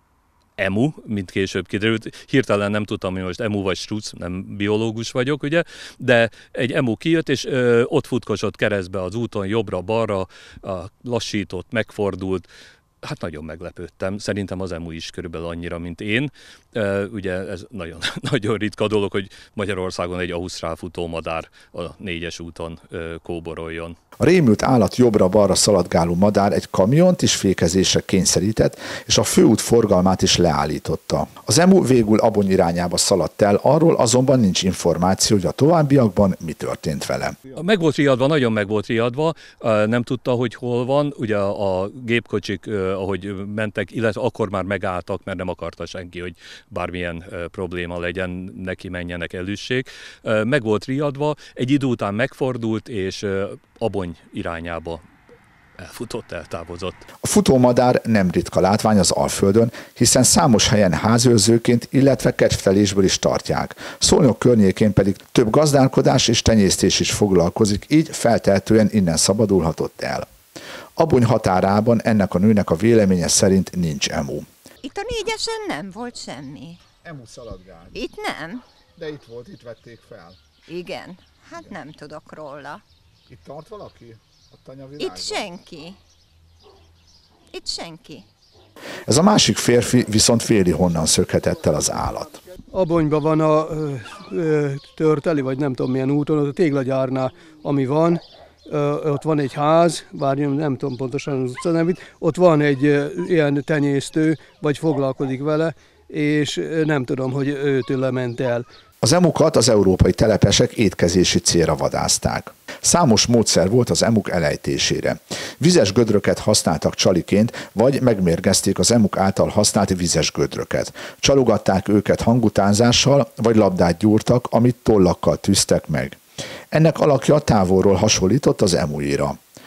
emu, mint később kiderült. Hirtelen nem tudtam, hogy most emu vagy struc, nem biológus vagyok, ugye, de egy emu kijött, és ö, ott futkosott keresztbe az úton, jobbra-balra, lassított, megfordult, Hát nagyon meglepődtem. Szerintem az EMU is körülbelül annyira, mint én. Ugye ez nagyon, nagyon ritka dolog, hogy Magyarországon egy ausztrál futómadár a négyes úton kóboroljon. A rémült állat jobbra-balra szaladgáló madár egy kamiont is fékezésre kényszerített, és a főút forgalmát is leállította. Az EMU végül Abony irányába szaladt el, arról azonban nincs információ, hogy a továbbiakban mi történt vele. Meg volt riadva, nagyon meg volt riadva, nem tudta, hogy hol van. Ugye a gépkocsik, ahogy mentek, illetve akkor már megálltak, mert nem akarta senki, hogy bármilyen probléma legyen, neki menjenek előség. Meg volt riadva, egy idő után megfordult, és Abony irányába elfutott, eltávozott. A futómadár nem ritka látvány az Alföldön, hiszen számos helyen házőrzőként, illetve kedvtelésből is tartják. Szolnok környékén pedig több gazdálkodás és tenyésztés is foglalkozik, így feltehetően innen szabadulhatott el. Abony határában ennek a nőnek a véleménye szerint nincs emu. Itt a négyesen nem volt semmi. Emu szaladgál. Itt nem. De itt volt, itt vették fel. Igen, hát Igen. nem tudok róla. Itt tart valaki? A Itt senki. Itt senki. Ez a másik férfi viszont féli honnan szökhetett el az állat. Abonyban van a ö, ö, törteli, vagy nem tudom milyen úton, ott a téglagyárnál, ami van, ott van egy ház, bár nem tudom pontosan az utca nevét, ott van egy ilyen tenyésztő, vagy foglalkozik vele, és nem tudom, hogy őtől lement el. Az emukat az európai telepesek étkezési célra vadázták. Számos módszer volt az emuk elejtésére. Vizes gödröket használtak csaliként, vagy megmérgezték az emuk által használt vizes gödröket. Csalogatták őket hangutánzással, vagy labdát gyúrtak, amit tollakkal tűztek meg. Ennek alakja távolról hasonlított az emuira.